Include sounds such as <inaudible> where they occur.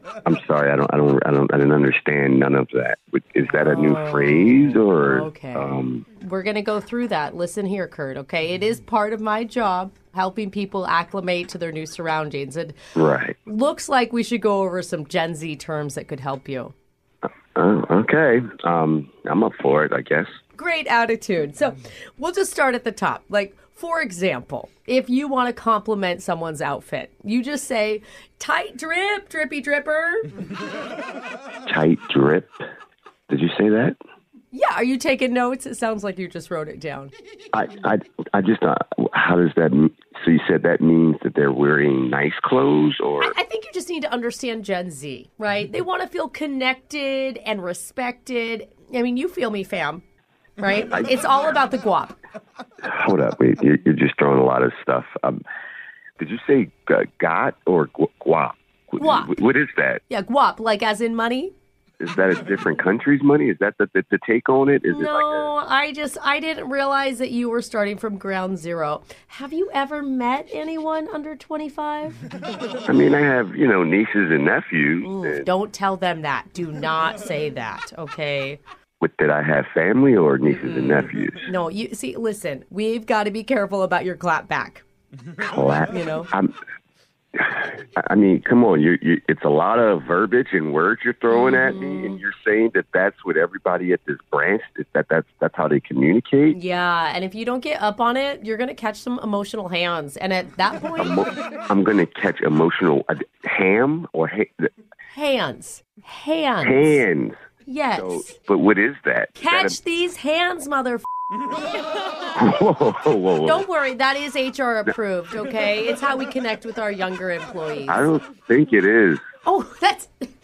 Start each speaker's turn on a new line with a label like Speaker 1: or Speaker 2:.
Speaker 1: I'm sorry. I don't. I don't. I don't. I didn't understand none of that. Would- Is that a new phrase or?
Speaker 2: okay.
Speaker 1: Um,
Speaker 2: We're going to go through that. Listen here, Kurt, okay? It is part of my job helping people acclimate to their new surroundings. It
Speaker 1: right.
Speaker 2: looks like we should go over some Gen Z terms that could help you.
Speaker 1: Oh, okay. Um, I'm up for it. I guess.
Speaker 2: Great attitude. So we'll just start at the top. Like, for example, if you want to compliment someone's outfit, you just say, tight drip, drippy dripper.
Speaker 1: Tight drip. Did you say that?
Speaker 2: yeah, are you taking notes? It sounds like you just wrote it down.
Speaker 1: I I I just. Uh, how does that? m- So you said that means that they're wearing nice clothes or?
Speaker 2: I think you just need to understand Gen Z, right? They want to feel connected and respected. I mean, you feel me, fam, right?
Speaker 1: I-
Speaker 2: it's all about the guap.
Speaker 1: Hold up, wait. You're, you're just throwing a lot of stuff. Um, did you say g- got or gu- guap? Wh-
Speaker 2: Guap.
Speaker 1: wh- What is that?
Speaker 2: Yeah, guap, like as in money.
Speaker 1: Is that a different country's money? Is that the, the, the take on it? Is it like
Speaker 2: No, I just I didn't realize that you were starting from ground zero. Have you ever met anyone under 25?
Speaker 1: I mean, I have you know nieces and nephews.
Speaker 2: Mm.
Speaker 1: and-
Speaker 2: Don't tell them that. Do not say that, okay?
Speaker 1: But did I have family or nieces and
Speaker 2: Mm.
Speaker 1: nephews?
Speaker 2: No, you see, listen, we've got to be careful about your clap back.
Speaker 1: Clap.
Speaker 2: You know.
Speaker 1: I'm, <sighs> I- I mean, come on. You, you, it's a lot of verbiage and words you're throwing at me, and you're saying that that's what everybody at this branch that, that that's that's how they communicate.
Speaker 2: Yeah, and if you don't get up on it, you're going to catch some emotional hands. And at that
Speaker 1: <laughs>
Speaker 2: point,
Speaker 1: I'm gonna catch emotional uh, ham or ha-
Speaker 2: hands. Hands.
Speaker 1: hands.
Speaker 2: Yes.
Speaker 1: So, but what is that? Is that a-
Speaker 2: catch these hands, mother.
Speaker 1: <laughs> whoa, whoa, whoa, whoa.
Speaker 2: Don't worry, that is HR
Speaker 1: <laughs>
Speaker 2: approved, okay? It's how we connect with our younger employees.
Speaker 1: I don't think it is.
Speaker 2: Oh, <laughs> that's